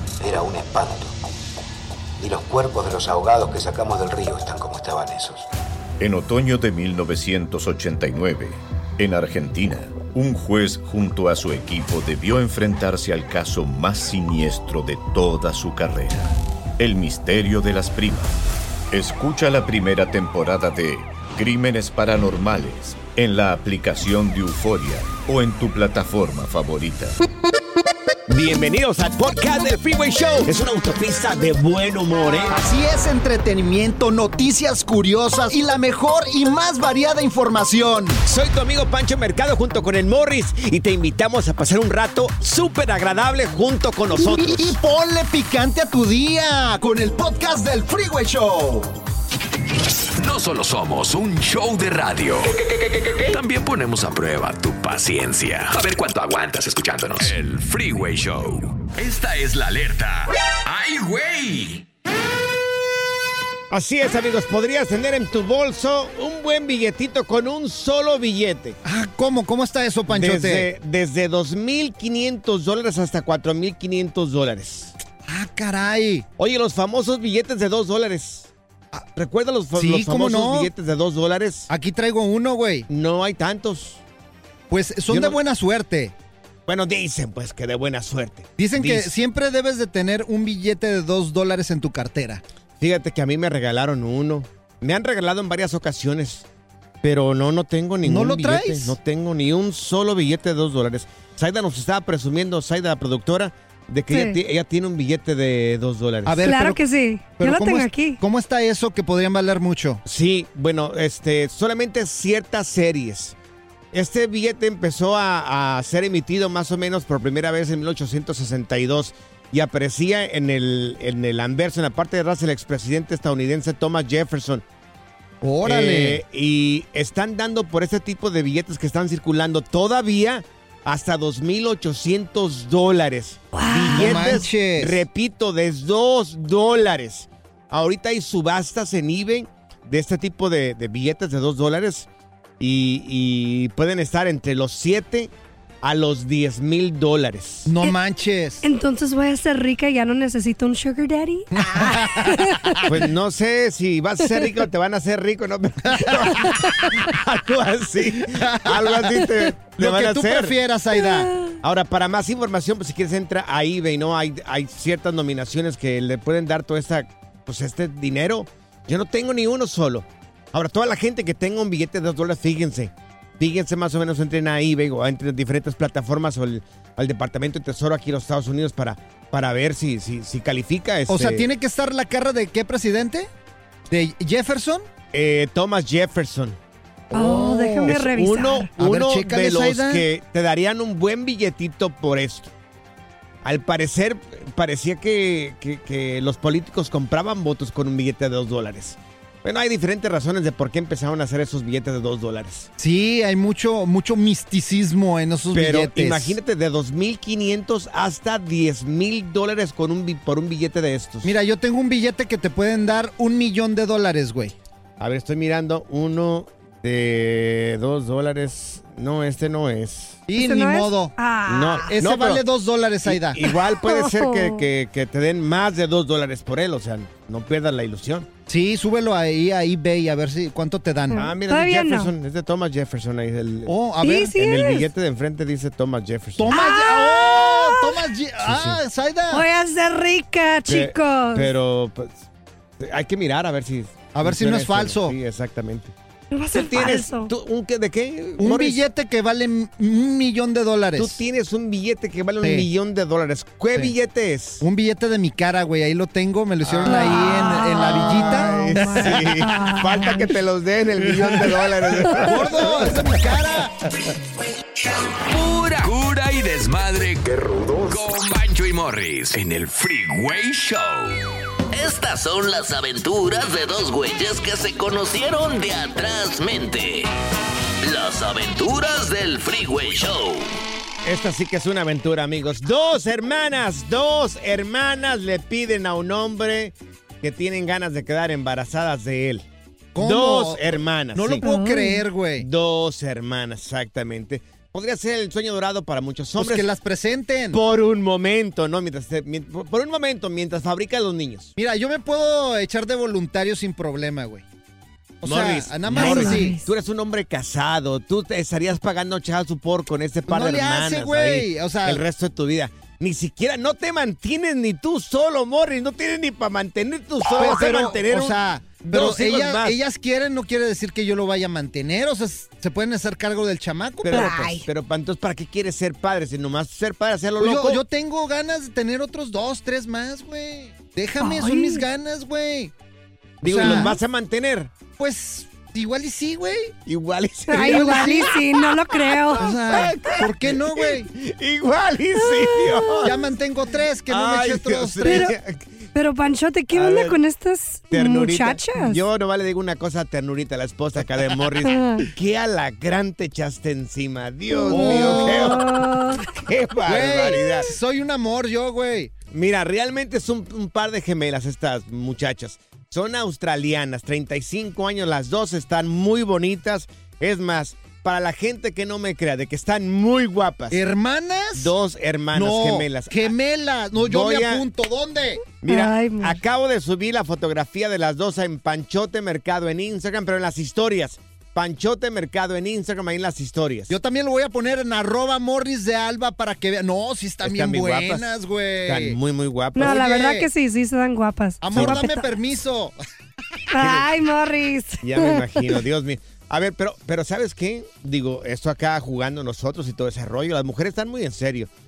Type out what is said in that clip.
Era un espanto. Y los cuerpos de los ahogados que sacamos del río están como estaban esos. En otoño de 1989, en Argentina, un juez junto a su equipo debió enfrentarse al caso más siniestro de toda su carrera, el misterio de las primas. Escucha la primera temporada de Crímenes Paranormales en la aplicación de Euforia o en tu plataforma favorita. Bienvenidos al podcast del Freeway Show. Es una autopista de buen humor, ¿eh? Así es, entretenimiento, noticias curiosas y la mejor y más variada información. Soy tu amigo Pancho Mercado junto con el Morris y te invitamos a pasar un rato súper agradable junto con nosotros. Y ponle picante a tu día con el podcast del Freeway Show. No solo somos un show de radio, también ponemos a prueba tu paciencia. A ver cuánto aguantas escuchándonos. El Freeway Show. Esta es la alerta. ¡Ay, güey! Así es, amigos, podrías tener en tu bolso un buen billetito con un solo billete. Ah, ¿cómo? ¿Cómo está eso, Panchote? Desde, desde 2.500 dólares hasta 4.500 dólares. Ah, caray. Oye, los famosos billetes de 2 dólares. Ah, ¿Recuerda los, fa- Sí, los ¿cómo famosos no? billetes de 2 dólares? Aquí traigo uno, güey. No hay tantos. Pues son Yo de no- buena suerte. Bueno, dicen pues que de buena suerte. Dicen que Dice- siempre debes de tener un billete de dos dólares en tu cartera. Fíjate que a mí me regalaron uno. Me han regalado en varias ocasiones, pero no, no tengo ningún lo billete. traes? No tengo ni un solo billete de dos dólares. Saida nos estaba presumiendo, Saida, la productora, de que Sí. ella, ti- ella tiene un billete de dos dólares. A ver, claro pero- que sí. Pero Yo la ¿cómo tengo es- aquí. ¿Cómo está eso que podrían valer mucho? Sí, bueno, este, solamente ciertas series. Este billete empezó a, a ser emitido más o menos por primera vez en 1862 y aparecía en el, en el anverso, en la parte de atrás, el expresidente estadounidense Thomas Jefferson. Órale. Eh, y están dando por este tipo de billetes que están circulando todavía hasta 2.800 dólares. No manches. Billetes, repito, de 2 dólares. Ahorita hay subastas en eBay de este tipo de, de billetes de 2 dólares y, y pueden estar entre los 7 a los 10 mil dólares. no eh, manches. Entonces voy a ser rica y ya no necesito un sugar daddy. Pues no sé si vas a ser rico o te van a hacer rico, ¿no? algo así. Algo así te, te Lo van que a tú hacer. prefieras, Ah. Aida. Ahora, para más información, pues si quieres entra a eBay, ¿no? Hay, hay ciertas nominaciones que le pueden dar todo esta, pues, este dinero. Yo no tengo ni uno solo. Ahora, toda la gente que tenga un billete de dos dólares, fíjense. Fíjense más o menos, entren a eBay o entre diferentes plataformas o el- al Departamento de Tesoro aquí en los Estados Unidos para, para ver si, si, si califica. O sea, este, ¿tiene que estar la cara de qué presidente? ¿De Jefferson? eh, Thomas Jefferson. Oh, Oh, déjame es revisar. Uno, A ver, uno chécale, de los Zaida. que te darían un buen billetito por esto. Al parecer, parecía que, que- que los políticos compraban votos con un billete de dos dólares. Bueno, hay diferentes razones de por qué empezaron a hacer esos billetes de dos dólares. Sí, hay mucho, mucho misticismo en esos Pero billetes. imagínate, de 2.500 hasta 10.000 dólares con un, bi- por un billete de estos. Mira, yo tengo un billete que te pueden dar un millón de dólares, güey. A ver, estoy mirando uno de dos dólares. No, este no es. Y ¿Este ni no es? modo. Ah. No, Ese pero- vale dos dólares, Aida. I- Igual puede ser que, Oh. que- que te den más de dos dólares por él, o sea, no pierdas la ilusión. Sí, súbelo ahí a eBay a ver si cuánto te dan. Ah, mira, es de Mm. Todavía no. Jefferson, es de Thomas Jefferson ahí. el- Oh, a Sí, ver. sí en el es. billete de enfrente dice Thomas Jefferson. Toma ya. Oh, toma ya. Ah, Zaida. Voy a ser rica, Pe- chicos. Pero pues, hay que mirar a ver si. A ver si no es funciona eso. falso. Sí, exactamente. no va a ser ¿Tienes falso. tú un qué- de qué? Un Morris? billete que vale m- un millón de dólares. Tú tienes un billete que vale Sí. un millón de dólares. ¿Qué Sí. billete es? Un billete de mi cara, güey. Ahí lo tengo. Me lo hicieron Ah. ahí en, en la Ay, villita. Oh, sí. Falta que te los den el millón de dólares. ¡Gordo! ¡Es de mi cara! Pura cura y desmadre. ¡Qué rudos! Con Pancho y Morris en el Freeway Show. Estas son las aventuras de dos güeyes que se conocieron de atrás mente. Las aventuras del Freeway Show. Esta sí que es una aventura, amigos. Dos hermanas, dos hermanas le piden a un hombre que tienen ganas de quedar embarazadas de él. ¿Cómo? Dos hermanas. No lo sí. puedo creer, güey. Dos hermanas, exactamente. podría ser el sueño dorado para muchos Pues hombres. que las presenten. Por un momento, ¿no? Mientras, se- mien- por un momento, mientras fabrica a los niños. Mira, yo me puedo echar de voluntario sin problema, güey. O Morris, sea, nada más Morris, así. Tú eres un hombre casado. Tú te estarías pagando chao su por con este par No de le hace, hermanas. güey, ahí o sea- el resto de tu vida. Ni siquiera, no te mantienes ni tú solo, Morris. No tienes ni para mantener tú solo. vas a mantener o un- sea, pero dos hijos ella- más. ellas quieren, no quiere decir que yo lo vaya a mantener. O sea, s- se pueden hacer cargo del chamaco. Pero, pero, pues, pero pa- entonces, ¿para qué quieres ser padre? Si nomás ser padre, hacerlo Pues, loco. yo, yo tengo ganas de tener otros dos, tres más, güey. Déjame, Ay. son mis ganas, güey. Digo, o sea- ¿y ¿los vas a mantener? Pues igual y sí, güey. Igual y sí. Ay, igual y sí, no lo creo. O sea, ¿por qué no, güey? Igual y sí, Dios. Ya mantengo tres, que no Ay, me eche otros Dios tres. mío. Pero Panchote, ¿qué A onda ver, con estas Ternurita. muchachas? Oh, Yo nomás le digo una cosa a Ternurita, la esposa acá de Morris. qué alacrán te echaste encima. Dios Oh. mío, Oh, qué, qué barbaridad. Güey, soy un amor yo, güey. Mira, realmente es un, un par de gemelas estas muchachas. Son australianas, 35 años, las dos están muy bonitas. Es más, para la gente que no me crea, de que están muy guapas. ¿Hermanas? Dos hermanas no, gemelas. Gemelas. No, yo Voy me a- apunto. ¿Dónde? Mira, Ay, amor. acabo de subir la fotografía de las dos en Panchote Mercado en Instagram, pero en las historias. Panchote Mercado en Instagram, ahí en las historias. Yo también lo voy a poner en arroba morris de alba para que vean. No, sí están, bien Están bien guapas. buenas, güey. Están muy, muy guapas. No, la Oye. verdad que sí, sí se dan guapas. Amor, Son dame guapetonas. permiso. Ay, Morris. Ya me imagino, Dios mío. A ver, pero, pero ¿sabes qué? Digo, esto acá jugando nosotros y todo ese rollo, las mujeres están muy en serio.